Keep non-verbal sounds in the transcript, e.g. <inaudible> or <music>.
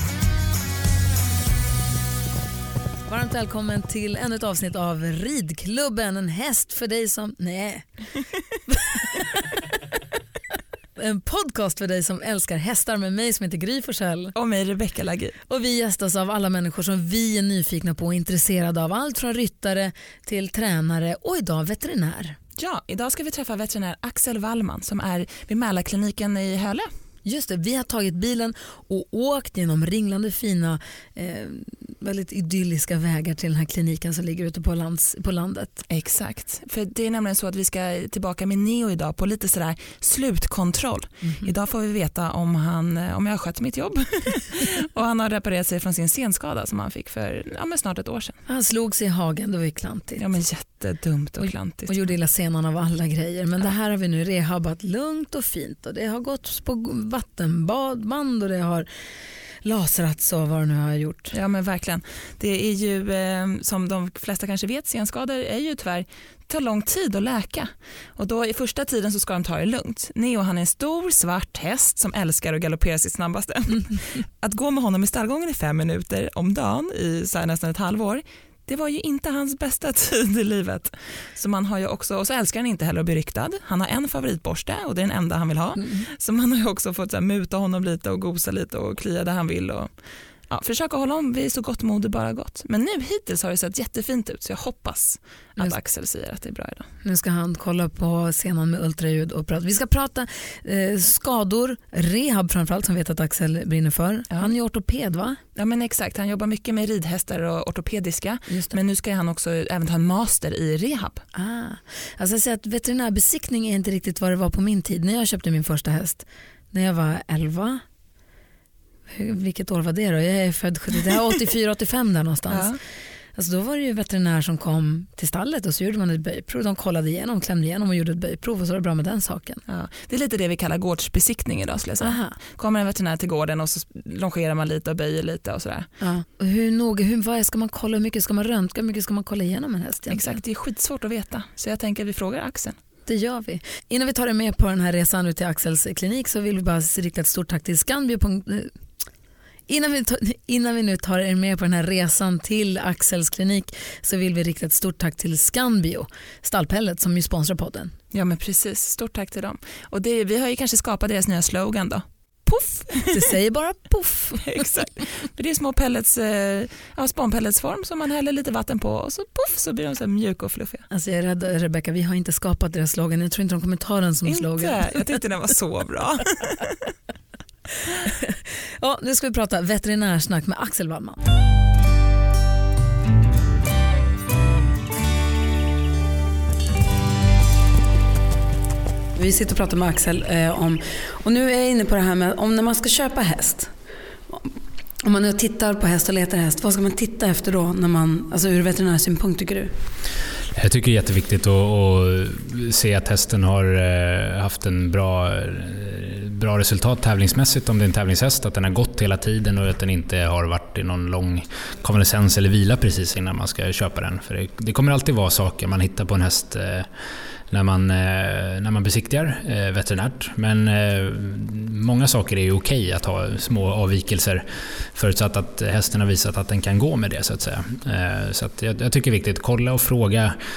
Varmt välkommen till ännu ett avsnitt av Ridklubben. En häst för dig som... Nej. <laughs> en podcast för dig som älskar hästar med mig som heter Gry Forssell. Och mig Rebecca Lagi. Och vi gästas av alla människor som vi är nyfikna på och intresserade av. Allt från ryttare till tränare och idag veterinär. Ja, idag ska vi träffa veterinär Axel Wallman som är vid Mälarkliniken i Hölö. Just det, vi har tagit bilen och åkt genom ringlande fina, eh, väldigt idylliska vägar till den här kliniken som ligger ute på, lands, på landet. Exakt, för det är nämligen så att vi ska tillbaka med Neo idag på lite sådär slutkontroll. Mm -hmm. Idag får vi veta om, han, eh, om jag har skött mitt jobb <laughs> och han har reparerat sig från sin senskada som han fick för ja, snart ett år sedan. Han slog sig i hagen, det var ju klantigt. Ja men jättedumt och, och klantigt. Och gjorde illa senan av alla grejer. Men ja. det här har vi nu rehabat lugnt och fint och det har gått på vattenband och det har lasrats och vad det nu har gjort. Ja men verkligen. Det är ju eh, som de flesta kanske vet, senskador är ju tyvärr tar lång tid att läka och då i första tiden så ska de ta det lugnt. Neo han är en stor svart häst som älskar att galoppera sitt snabbaste. <laughs> Att gå med honom i stallgången i fem minuter om dagen i så nästan ett halvår det var ju inte hans bästa <laughs> tid i livet. Så man har ju också, och så älskar han inte heller att bli ryktad. Han har en favoritborste och det är den enda han vill ha. Mm. Så man har ju också fått så här, muta honom lite och gosa lite och klia där han vill. Och, ja, försöka hålla om vid så gott mod det bara gått. Men nu hittills har det sett jättefint ut så jag hoppas att Just. Axel säger att det är bra idag. Nu ska han kolla på scenen med ultraljud och prata. Vi ska prata eh, skador, rehab framförallt som vet att Axel brinner för. Ja. Han är ortoped va? Ja men exakt, han jobbar mycket med ridhästar och ortopediska men nu ska han också även ta en master i rehab. Ah. Alltså jag säger att veterinärbesiktning är inte riktigt vad det var på min tid när jag köpte min första häst. När jag var 11 vilket år var det då? Jag är född 84-85 där någonstans. Ja. Alltså då var det ju veterinär som kom till stallet och så gjorde man ett böjprov. De kollade igenom, klämde igenom och gjorde ett böjprov och så var det bra med den saken. Ja, det är lite det vi kallar gårdsbesiktning idag skulle jag säga. Kommer en veterinär till gården och så longerar man lite och böjer lite och sådär. Ja. Och hur noga, hur, vad ska man kolla, hur mycket ska man röntga, hur mycket ska man kolla igenom en häst? Egentligen? Exakt, det är skitsvårt att veta. Så jag tänker att vi frågar Axel. Det gör vi. Innan vi tar er med på den här resan ut till Axels klinik så vill vi bara rikta ett stort tack till Scanbio Innan vi, innan vi nu tar er med på den här resan till Axels klinik så vill vi rikta ett stort tack till Scanbio, stallpellet som ju sponsrar podden. Ja men precis, stort tack till dem. Och det, vi har ju kanske skapat deras nya slogan då. Puff! Det säger bara puff. <laughs> Exakt. För det är små pellets, eh, ja, spånpelletsform som man häller lite vatten på och så puff så blir de så mjuka och fluffiga. Alltså jag är rädd Rebecka, vi har inte skapat deras slogan. Jag tror inte de kommer ta den som inte. slogan. Jag tyckte den var så bra. <laughs> ja, nu ska vi prata veterinärsnack med Axel Wallman. Vi sitter och pratar med Axel eh, om, och nu är jag inne på det här med om när man ska köpa häst. Om man nu tittar på häst och letar häst, vad ska man titta efter då när man, alltså ur veterinärsynpunkt tycker du? Jag tycker det är jätteviktigt att, att se att hästen har eh, haft en bra, eh, bra resultat tävlingsmässigt om det är en tävlingshäst. Att den har gått hela tiden och att den inte har varit i någon lång konvalescens eller vila precis innan man ska köpa den. För det, det kommer alltid vara saker man hittar på en häst eh, när man, eh, när man besiktigar eh, veterinärt. Men eh, många saker är ju okej att ha små avvikelser förutsatt att hästen har visat att den kan gå med det så att säga. Så att jag, jag tycker det är viktigt, att kolla och fråga